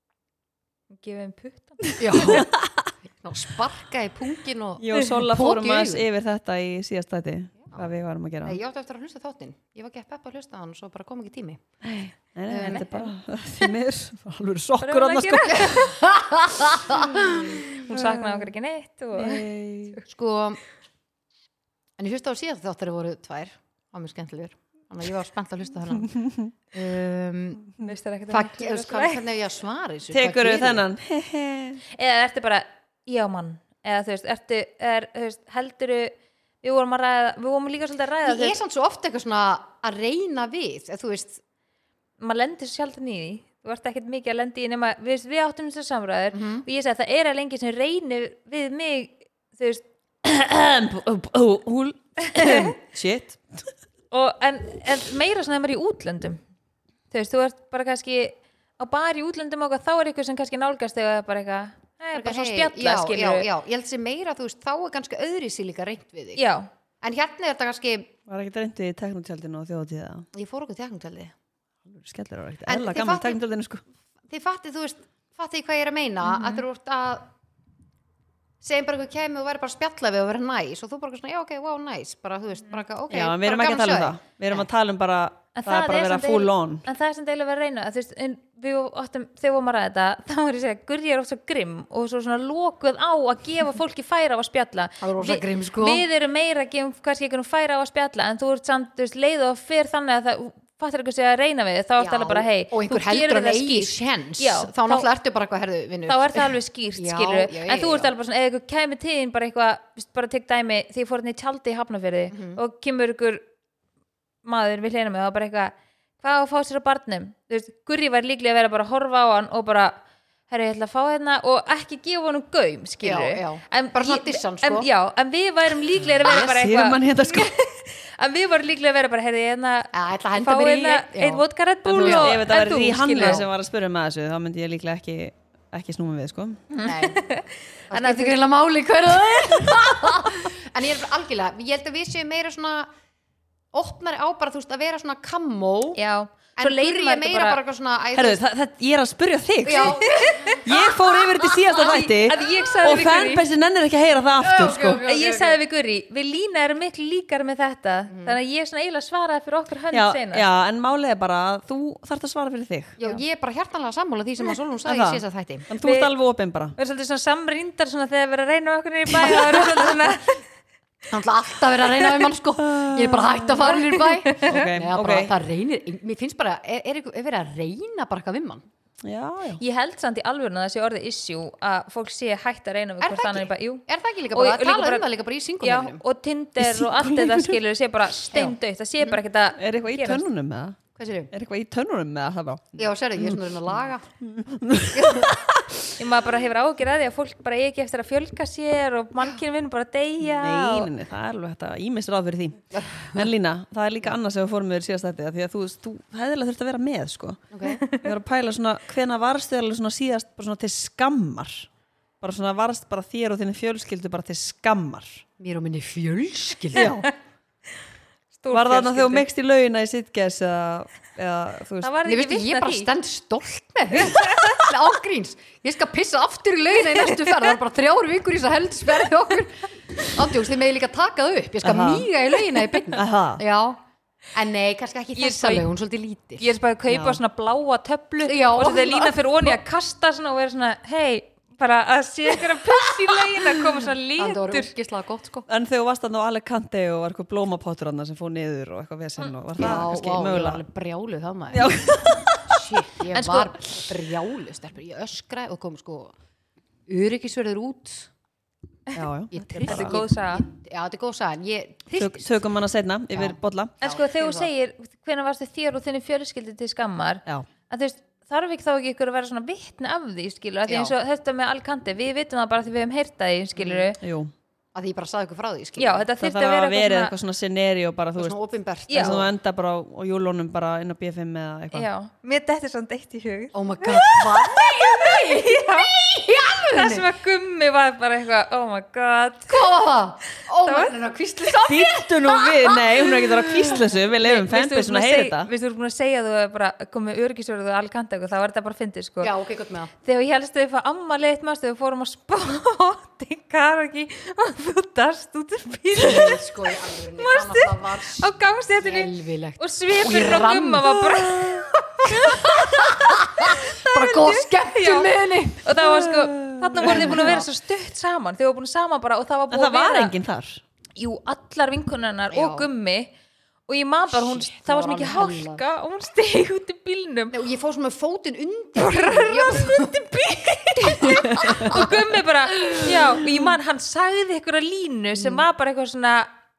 Gefum puttan Já Ná, sparka í pungin og Jó, Sola Poki fórum í aðeins augun. yfir þetta í síðast þætti hvað við varum að gera Nei, Nei, ég átti eftir að hlusta þáttinn Ég var ekki að peppa að hlusta á hann og svo bara kom ekki tími nei, þetta er bara því miður, alveg sokkur Bara annars verður sko að Hún saknaði okkur ekki neitt og... Nei. Sko En ég hlusta á síðan þáttir voru tvær Það var mjög skemmtilegur Þannig að ég var spennt að hlusta á hann um, Veist þér ekkert um Hvað að- gerir, hvað, hvernig ég að svara þessu? Hvað Tekur geri við ég? þennan eða ertu bara já mann eða þú veist, ertu, er, þú veist helduru við vorum að ræða, við vorum líka svolítið að ræða þú Ég er veist, samt svo oft eitthvað svona að reyna við eða Þú veist, maður lendir svo sjaldan í því þú ert ekkert mikið að lendi í nema við, veist, við áttum þessu samræður Mhm. og ég segi það er að lengi sem reynir við mig þú veist, Húl Shit og, en, en meira svona þegar maður er í útlöndum þú veist, þú ert bara kannski á bar í útlöndum og eitthvað, þá er eitthvað sem kannski nálgast þegar bara eitthvað, það er bara svona hey, spjalla já, já, skilur já, ég held sér meira, þú veist, þá er kannski öðri sér líka reynt við þig já, En hérna er þetta kannski, Var ekki reyndið í teknotjaldinu og þjóðatíða ég fór okkur teknutveldi Skellir var ekkert, En erla þið gaman fattið- teknotjaldinu sko Þið fattið, þú veist, fattið hvað ég er að meina Mhm. að þú ert að segjum bara eitthvað kemi og væri bara að spjalla við og vera næs og þú bara eitthvað svona, já ok, wow, næs bara, þú veist, bara eitthvað, ok, Já, en við bara erum ekki að gaman tala um sögð. það Við erum að tala um bara, En það er bara að vera samt full eiginlega- on En það er sem deilu að vera að reyna þú veist, en við áttum, þegar við vorum að ræða þetta þá er ég að segja, Gurri er ofsa grimm og svo svona lokuð á að gefa fólki færa á að spjalla Það er rosa Vi- grimm, sko. Við erum meira að gefa kannski einhvern færa á að spjalla en þú ert samt, þú veist, leið og fyrr þannig að það fattar eitthvað sé að reyna við þig, þá er Já, það bara, hei, og einhver þú heldur gerir hann það eigi skýrt sjens Já, þá náttúrulega ertu bara eitthvað, herðu, vinnur þá er það alveg skýrt Já, skilur já, já, en þú ert já. alveg bara svona, eða eitthvað kæmi tíðin bara eitthvað, veist, bara tek dæmi því ég fór hérna í tjaldi í hafnafyrði Mhm. og kemur ykkur maður við hlýna mig og bara eitthvað, hvað á að fá sér á barnum þú veist, Gurri var líklega að vera bara að horfa á hann og bara, herru, ég ætla að fá hérna og ekki gefa honum gaum, skilur Já, já. Bara svona dissa hann, sko. en, já, en við værum líklega að vera bara Sér mann eitthvað hérna sko en við varum líklega að vera bara, herru, ég hérna Já, ég ætla að henda fá mér í hérna einn, já. einn vodka Red Þú Bull veist, og- ef þetta en verið þú, því skilurðu. handla sem var að spurja með þessu þá myndi ég líklega ekki, ekki snúma við sko Nei, Þannig það að skiptir greinlega máli hver það er En ég er bara algjörlega, ég held að við séum meira svona opnari á bara, þú veist, að vera svona kammó já, En svo svo leiðum ég meira bara eitthvað svona æ, þú Herðu, veist, það, það, ég er að spurja þig Já, Ég fór yfir þetta í síðasta að ég þætti sagði og við Gurrí. fanbase nennir ekki að heyra það aftur ok, sko. ok. En ég sagði við Guri, við Lína erum miklu líkar með þetta Mm. þannig að ég svona eiginlega svaraði fyrir okkur hönd já, sena já, en málið er bara að þú þarft að svara fyrir þig já, ég er bara hjartanlega sammála því sem að Solon sagði Er í það? síðast að þætti Þannig að þú ert alveg opinn bara Við erum svolítið svona samrýndar svona þegar við erum að reyna okkur niður í bæ og við erum svolítið svona Það er náttúrulega alltaf verið að reyna við mann sko Ég er bara hægt að fara nýr bæ Ok, Nei, það ok. bara, það reynir, mér finnst bara er, er, ykkur- er verið að reyna bara eitthvað um við mann Já, já Ég held samt í alvörun að þessi orðið issue að fólk sé hægt að reyna við Er hvort það þannig ekki? bara, jú Er það ekki líka Og- bara, og að líka tala bara- um það líka bara í Já, singuleginum og Tinder og allt þetta skilur sé bara steindautt, það sé bara ekkert að Er eitthvað í gerast. tönnunum með það? Hvað sér Er eitthvað í tönnunum með það? Já, sérðu, ég er svona að reyna að laga ég maður bara hefur ágjur að því að fólk bara eigi ekki eftir að fjölga sér og mannkinn vinn bara að deyja Nei, og... nei, nei, það er alveg hægt að ímest ráð fyrir því En Lína, það er líka annars ef við fórum við síðast þetta Því að þú, veist, þú hefðilega þurft að vera með sko. ok, Ég var að pæla svona, hvena varst þið alveg svona síðast bara svona til skammar Bara svona varst bara þér og þinni fjölskyldu bara til skammar mér og minni fjölskyld já, Stór Var það þannig að fjölskyldu. þú mikst í laugina í sitges eða, eða þú veist það var Nei, ekki veistu, ég vitna bara því stend stolt með þau ángríns, ég skal pissa aftur í laugina í næstu ferð, það er bara þrjár vikur í þess að held sverði okkur ándjóks, þið meði líka taka það upp, ég skal Aha. mýga í laugina í byrnu Aha, já, en nei, kannski ekki Ég þessa sko- laug, hún er svolítið lítil ég er bara að kaupa Já. svona bláa töflu Já. og svo þeir lína fyrir onni að kasta svona og vera svona, hei, bara að sé ykkur að puss í legin að koma svona það var lítur úrgislega gott sko en þegar þú varst þannig á Alicante og var eitthvað blómapottur annað sem fór niður og eitthvað vesinn og var já, það vá, kannski ég var mögulega alveg brjálu það maður Já. shit, ég En sko- var brjálu stelpur, ég öskraði og kom sko öryggisverður út Já, já. ég trillti Þetta er góð saga. já, þetta er góð saga, Tök, ég trillti tökum hana setna yfir Já. bolla en sko þegar þú Já, segir, hvenær varstu þér og þinni fjölskyldi til skammar Já, að þú veist, þarf ekki þá ekki ykkur að vera svona vittni af því, skilur, að því Já. eins og þetta með Alcante, við vitum það bara því við hefum heyrta því, skilur jú að ég bara saði ykkur frá því skilur. já, þetta Mm. það þurfti að þarf að vera vera eitthvað svona scenario bara, þú Það er veist, svona opinbert Já. þess að þú enda bara á, á jólunum bara inn á BFM eða eitthvað já, mér dettir svona deitt í hug oh my god, hvað? það sem að gummi var bara eitthvað, oh my god hvað var það? oh my god, kvistli Býttu nú við, nei, hún er ekki það að kvísla þessu við lefum fanbase að heyra þetta Við þú erum búin að segja að þú hefur bara komið örgisverðu og alkanta eitthvað, þá var þetta bara fyndið sko. já, ok, gott með það Þegar ég helst að við fá ammalið eitt mást, þegar við fórum á spott í karaki og þú darst út úr bílum Ég, sko, í alvörunni, þannig að það var á gangstéttinni skelvilegt og svipurinn Og ég og rann. gumma var bara bara góð skemmtum með henni og það var sko, þarna voru þið búin að vera svo stutt saman, þið voru búin saman bara og það var En búin það að var vera enginn þar jú, allar vinkunarnar og Já. gummi og ég man bara, hún, Shit, það var svo það var mikið alveg hella. hálka og hún steg út í bílnum Nei, og ég fór svona með fótinn undir ég, og gummi bara, já, og ég man hann sagði einhverja línu sem var bara eitthvað svona